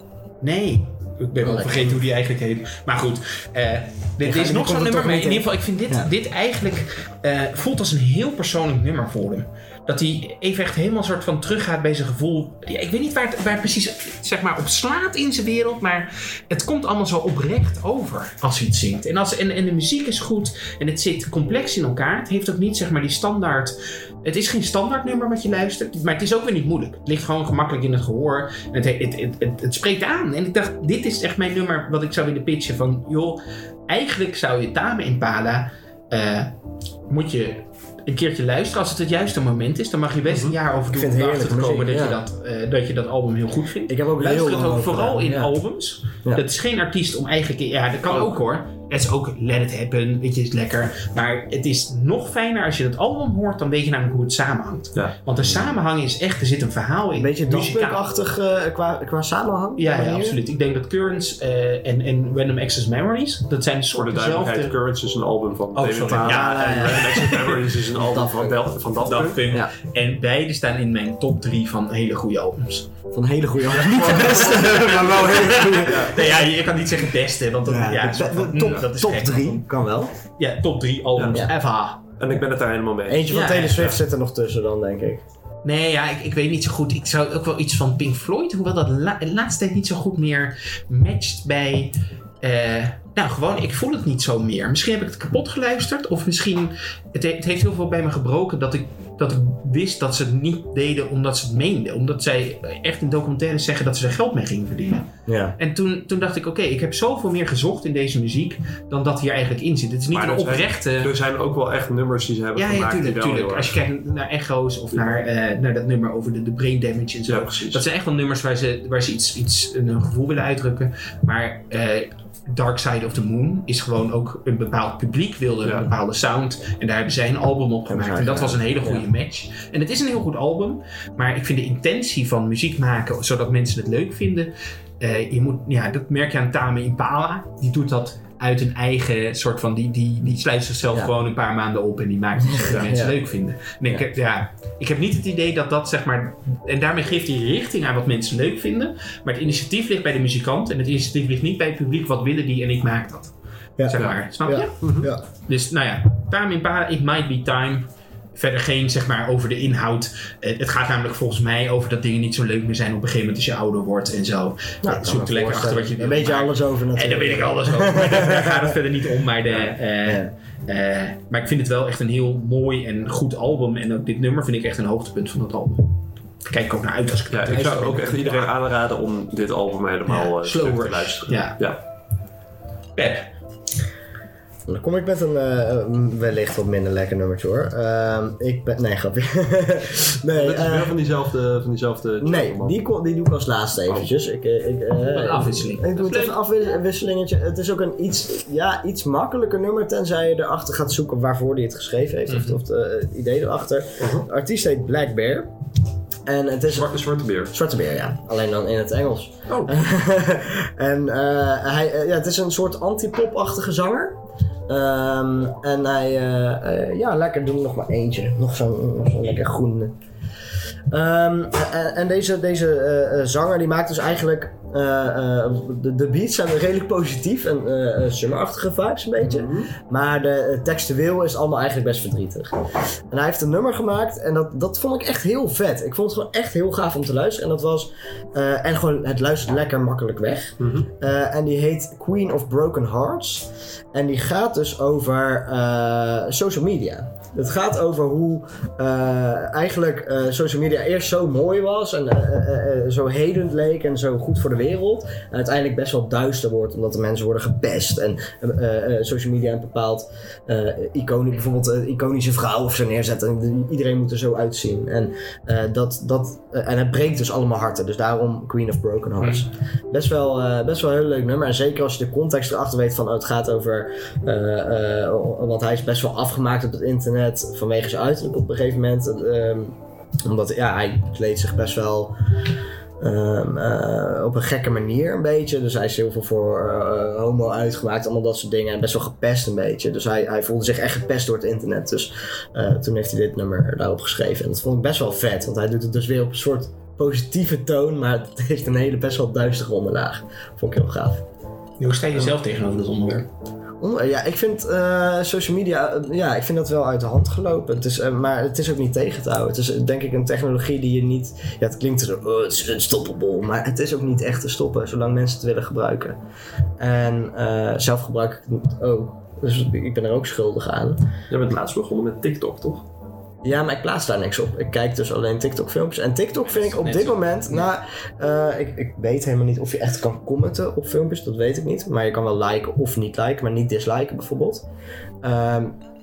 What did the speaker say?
nee, ik ben wel vergeten hoe die eigenlijk heet. Maar goed, eh, dit die is nog komt zo'n er nummer. Maar toch in niet in. ieder geval, ik vind dit, Ja. dit eigenlijk... eh, voelt als een heel persoonlijk nummer voor hem. Dat hij even echt helemaal soort van teruggaat bij zijn gevoel. Ja, ik weet niet waar het, waar het precies zeg maar, op slaat in zijn wereld. Maar het komt allemaal zo oprecht over als hij het zingt. En, als, en, en de muziek is goed en het zit complex in elkaar. Het heeft ook niet zeg maar die standaard. Het is geen standaard nummer wat je luistert, maar het is ook weer niet moeilijk. Het ligt gewoon gemakkelijk in het gehoor. En het, het, het, het, het spreekt aan. En ik dacht, dit is echt mijn nummer wat ik zou willen pitchen. Van joh, eigenlijk zou je Tame Impala. eh moet je een keertje luisteren. Als het het juiste moment is, dan mag je best een jaar over doen Mhm. Ik om vind het erachter te heerlijke komen dat, je muziek, dat, eh, dat je dat album heel goed vindt. Ik heb ook heel Luister lang het ook over vooral gedaan, in ja. albums. Ja. Dat is geen artiest om eigen keer. Ja, dat kan Ook. ook, hoor. Het is ook Let It Happen, weet je, is lekker. Maar het is nog fijner als je dat album hoort, dan weet je namelijk hoe het samenhangt. Ja. Want de samenhang is echt, er zit een verhaal in. Een beetje muzikaal. dagpunkachtig eh qua, qua samenhang. Ja, ja, manier. absoluut. Ik denk dat Currents eh, en, en Random Access Memories, dat zijn een Voor de soort duidelijkheid, dezelfde... Oh, Currents is een album van David sorry. Bowie. Ja, ja, en ja. Random Access Memories is een album Daft van Punk. Del- van Daft Punk. Ja. En beide staan in mijn top 3 van hele goede albums. Van hele goede albums. Niet de beste, maar wel Oh, hele goede. Nee, ja, je kan niet zeggen beste, want dat, ja, Ja, de- soort van, de- mm, dat top- is Top gek. 3 kan wel. Ja, top 3 albums. Ja. FH. En ik ben het daar helemaal mee. eens. Eentje van Ja, Taylor ja, Swift zit er nog tussen dan, denk ik. Nee, ja, ik, ik weet niet zo goed. Ik zou ook wel iets van Pink Floyd, hoewel dat la de laatste tijd niet zo goed meer matcht bij. eh, nou, gewoon, ik voel het niet zo meer. Misschien heb ik het kapot geluisterd, of misschien. Het, he- het heeft heel veel bij me gebroken dat ik, dat ik wist dat ze het niet deden omdat ze het meenden. Omdat zij echt in documentaires zeggen dat ze er geld mee gingen verdienen. Ja. En toen, toen dacht ik, oké, ik heb zoveel meer gezocht in deze muziek dan dat hier eigenlijk in zit. Het is niet Maar een er zijn- oprechte. Er zijn ook wel echt nummers die ze hebben Ja, ja, gemaakt. die tuurlijk, wel tuurlijk. heel Als je erg- kijkt naar echo's of naar, eh, naar dat nummer over de, de brain damage en zo. Ja, precies. dat zijn echt wel nummers waar ze, waar ze iets, iets, een gevoel willen uitdrukken. Maar eh, Dark Side of the Moon is gewoon ook een bepaald publiek wilde Ja. een bepaalde sound. En daar hebben zij een album op gemaakt. En dat was een hele goede match. En het is een heel goed album. Maar ik vind de intentie van muziek maken, zodat mensen het leuk vinden. eh, je moet, ja, dat merk je aan Tame Impala. Die doet dat uit een eigen soort van... Die, die, die sluit zichzelf Ja. gewoon een paar maanden op en die maakt iets dat mensen leuk vinden. En ik, heb- ja, ik heb niet het idee dat dat zeg maar... En daarmee geeft hij richting aan wat mensen leuk vinden. Maar het initiatief ligt bij de muzikant. En het initiatief ligt niet bij het publiek. Wat willen die en ik maak dat. Ja. Zeg maar. Snap je? Ja. Dus nou ja, Time in Pa, It Might Be Time. verder geen zeg maar over de inhoud. Eh, het gaat namelijk volgens mij over dat dingen niet zo leuk meer zijn op een gegeven moment als je ouder wordt en zo. Nou, Eh, zoek er lekker achter wat je Een wilt. beetje maar- alles over natuurlijk. en daar weet ik alles over. Maar daar, daar gaat het verder niet om. Maar, de, eh, Ja. eh, maar ik vind het wel echt een heel mooi en goed album. En ook dit nummer vind ik echt een hoogtepunt van het album. Daar kijk ik ook naar uit als ik Ja, het ik zou luister. ook echt iedereen aanraden om dit album helemaal eh, Slow terug te Rush. luisteren. Ja. Eh, Pep. Dan kom ik met een eh, wellicht wat minder lekker nummertje hoor. Ehm, ik ben... Nee, grapje. nee, Dat is wel eh, van diezelfde, van diezelfde nee gentleman. die, ko- die doe ik als laatste eventjes. Ik, eh, ik, eh, Oh. Een afwisseling. Ik doe Dat het is als een afwisselingetje. Het is ook een iets, ja, iets makkelijker nummer, tenzij je erachter gaat zoeken waarvoor hij het geschreven heeft. Mhm. Of, of eh, het idee erachter. De artiest heet Black Bear. En het is... Zwarte, zwarte beer. Zwarte beer, ja. Alleen dan in het Engels. Oh. en eh, hij, eh, ja, het is een soort anti-pop-achtige zanger. Ehm, en hij, eh, eh, ja, lekker doen nog maar eentje. Nog zo'n nog zo'n lekker groene. Ehm, en, en deze, deze eh, eh, zanger die maakt dus eigenlijk. eh, eh, de, de beats zijn redelijk positief en eh, eh, summerachtige vibes een beetje. Maar de, eh, textueel is het allemaal eigenlijk best verdrietig. En hij heeft een nummer gemaakt en dat, dat vond ik echt heel vet. Ik vond het gewoon echt heel gaaf om te luisteren. En dat was. eh, en gewoon, het luistert lekker makkelijk weg. Mhm. Eh, en die heet Queen of Broken Hearts. En die gaat dus over eh, social media. Het gaat over hoe eh, eigenlijk eh, social media eerst zo mooi was en eh, eh, eh, zo hedend leek en zo goed voor de wereld. En uiteindelijk best wel duister wordt omdat de mensen worden gepest. En eh, eh, social media een bepaald eh icoon, bijvoorbeeld een iconische vrouw of zo neerzet. En iedereen moet er zo uitzien. En, eh, dat, dat, eh, en het breekt dus allemaal harten. Dus daarom Queen of Broken Hearts best wel, eh, best wel een heel leuk nummer. En zeker als je de context erachter weet van oh, het gaat over. eh, eh, want hij is best wel afgemaakt op het internet vanwege zijn uiterlijk op een gegeven moment. Ehm, omdat ja, hij kleedt zich best wel. ehm, eh, op een gekke manier een beetje. Dus hij is heel veel voor eh, eh, homo uitgemaakt, allemaal dat soort dingen. En best wel gepest een beetje. Dus hij, hij voelde zich echt gepest door het internet. Dus eh, toen heeft hij dit nummer daarop geschreven. En dat vond ik best wel vet. Want hij doet het dus weer op een soort positieve toon, maar het heeft een hele best wel duistere onderlaag. Vond ik heel gaaf. Hoe sta je zelf tegenover dit onderwerp? Onder- Ja, ik vind eh, social media, eh, ja, ik vind dat wel uit de hand gelopen. Het is, eh, maar het is ook niet tegen te houden. Het is eh, denk ik een technologie die je niet, ja, het klinkt zo, oh, het is unstoppable, maar het is ook niet echt te stoppen, zolang mensen het willen gebruiken. En eh, zelf gebruik ik het niet ook, dus ik ben er ook schuldig aan. Jij bent laatst begonnen met TikTok, toch? Ja, maar ik plaats daar niks op. Ik kijk dus alleen TikTok-filmpjes. En TikTok vind ik op Net dit zo. moment. Nou, eh, ik, ik weet helemaal niet of je echt kan commenten op filmpjes. Dat weet ik niet. Maar je kan wel liken of niet liken, maar niet disliken bijvoorbeeld. Ehm,